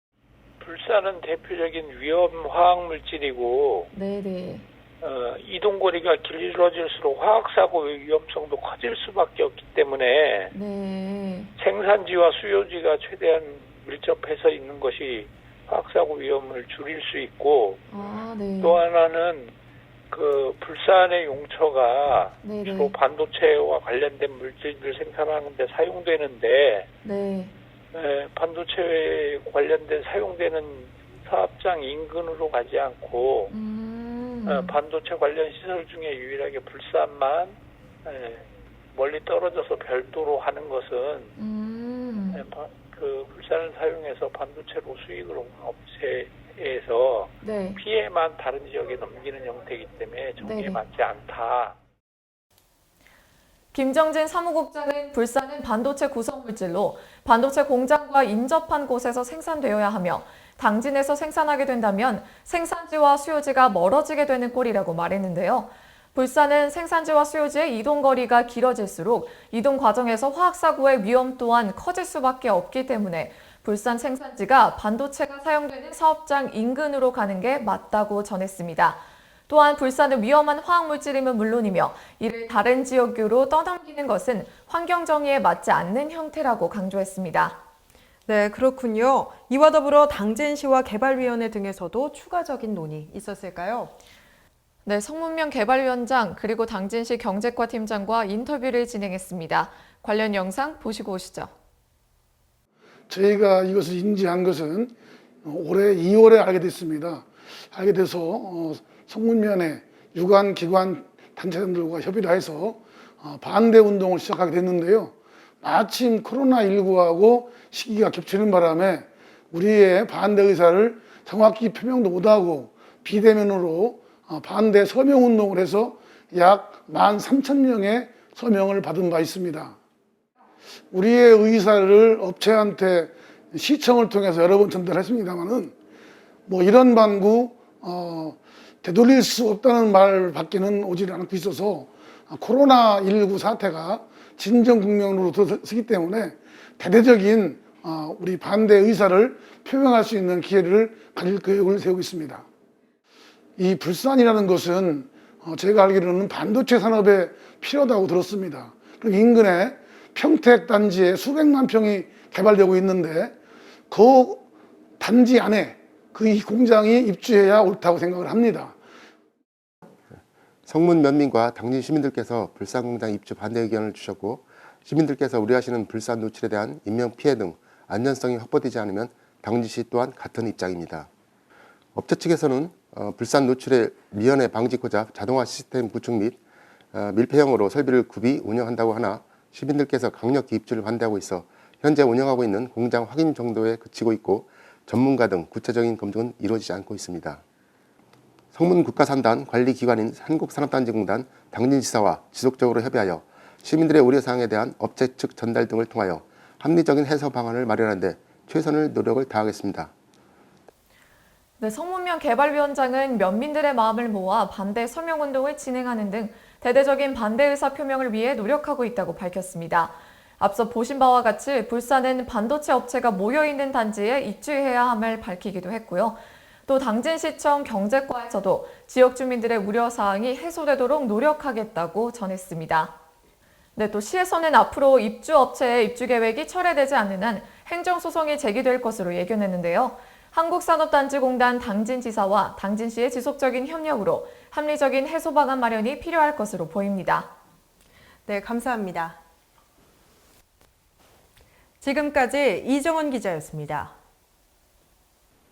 불산은 대표적인 위험 화학 물질이고 네네. 어, 이동 거리가 길어질수록 화학 사고 위험성도 커질 수밖에 없기 때문에 네. 생산지와 수요지가 최대한 밀접해서 있는 것이 화학 사고 위험을 줄일 수 있고 아, 네. 또 하나는 그 불산의 용처가 네, 주로 반도체와 관련된 물질들 생산하는 데 사용되는데 네. 에, 반도체에 관련된 사용되는 사업장 인근으로 가지 않고 음. 어, 반도체 관련 시설 중에 유일하게 불산만 에, 멀리 떨어져서 별도로 하는 것은 음. 그 불산을 사용해서 반도체로 수익을 얻는 업체에서 네. 피해만 다른 지역에 넘기는 형태이기 때문에 정리에. 맞지 않다. 김정진 사무국장은 불사는 반도체 구성 물질로 반도체 공장과 인접한 곳에서 생산되어야 하며 당진에서 생산하게 된다면 생산지와 수요지가 멀어지게 되는 꼴이라고 말했는데요. 불사는 생산지와 수요지의 이동 거리가 길어질수록 이동 과정에서 화학사고의 위험 또한 커질 수밖에 없기 때문에 불산 생산지가 반도체가 사용되는 사업장 인근으로 가는 게 맞다고 전했습니다. 또한 불산은 위험한 화학물질임은 물론이며 이를 다른 지역으로 떠넘기는 것은 환경 정의에 맞지 않는 형태라고 강조했습니다. 네, 그렇군요. 이와 더불어 당진시와 개발위원회 등에서도 추가적인 논의 있었을까요? 네, 성문명 개발위원장 그리고 당진시 경제과 팀장과 인터뷰를 진행했습니다. 관련 영상 보시고 오시죠. 저희가 이것을 인지한 것은 올해 2월에 알게 됐습니다. 알게 돼서 어, 성문면에 유관 기관 단체들과 협의를 해서 어, 반대 운동을 시작하게 됐는데요. 마침 코로나19하고 시기가 겹치는 바람에 우리의 반대 의사를 정확히 표명도 못하고 비대면으로 어, 반대 서명 운동을 해서 약 13,000명의 서명을 받은 바 있습니다. 우리의 의사를 업체한테 시청을 통해서 여러 번 전달했습니다만은 뭐 이런 반구 어, 되돌릴 수 없다는 말밖에는 오지 않고 있어서 코로나 19 사태가 진정 국면으로 들어서기 때문에 대대적인 어, 우리 반대 의사를 표명할 수 있는 기회를 가질 계획을 세우고 있습니다. 이 불산이라는 것은 어, 제가 알기로는 반도체 산업에 필요하다고 들었습니다. 인근에 평택 단지에 수백만 평이 개발되고 있는데 그 단지 안에 그이 공장이 입주해야 옳다고 생각을 합니다. 성문 면민과 당진 시민들께서 불산 공장 입주 반대 의견을 주셨고 시민들께서 우려하시는 불산 노출에 대한 인명 피해 등 안전성이 확보되지 않으면 당진시 또한 같은 입장입니다. 업체 측에서는 어, 불산 노출의 미연에 방지코자 자동화 시스템 구축 및 어, 밀폐형으로 설비를 구비 운영한다고 하나 시민들께서 강력히 입주를 반대하고 있어 현재 운영하고 있는 공장 확인 정도에 그치고 있고 전문가 등 구체적인 검증은 이루어지지 않고 있습니다. 성문 국가산단 관리기관인 한국산업단지공단 당진지사와 지속적으로 협의하여 시민들의 우려사항에 대한 업체 측 전달 등을 통하여 합리적인 해소 방안을 마련하는 데 최선을 노력을 다하겠습니다. 네, 성문명 개발위원장은 면민들의 마음을 모아 반대 서명 운동을 진행하는 등 대대적인 반대 의사 표명을 위해 노력하고 있다고 밝혔습니다. 앞서 보신 바와 같이 불산은 반도체 업체가 모여 있는 단지에 입주해야 함을 밝히기도 했고요. 또 당진시청 경제과에서도 지역 주민들의 우려 사항이 해소되도록 노력하겠다고 전했습니다. 네, 또 시에서는 앞으로 입주 업체의 입주 계획이 철회되지 않는 한 행정소송이 제기될 것으로 예견했는데요. 한국산업단지공단 당진지사와 당진시의 지속적인 협력으로 합리적인 해소 방안 마련이 필요할 것으로 보입니다. 네, 감사합니다. 지금까지 이정원 기자였습니다.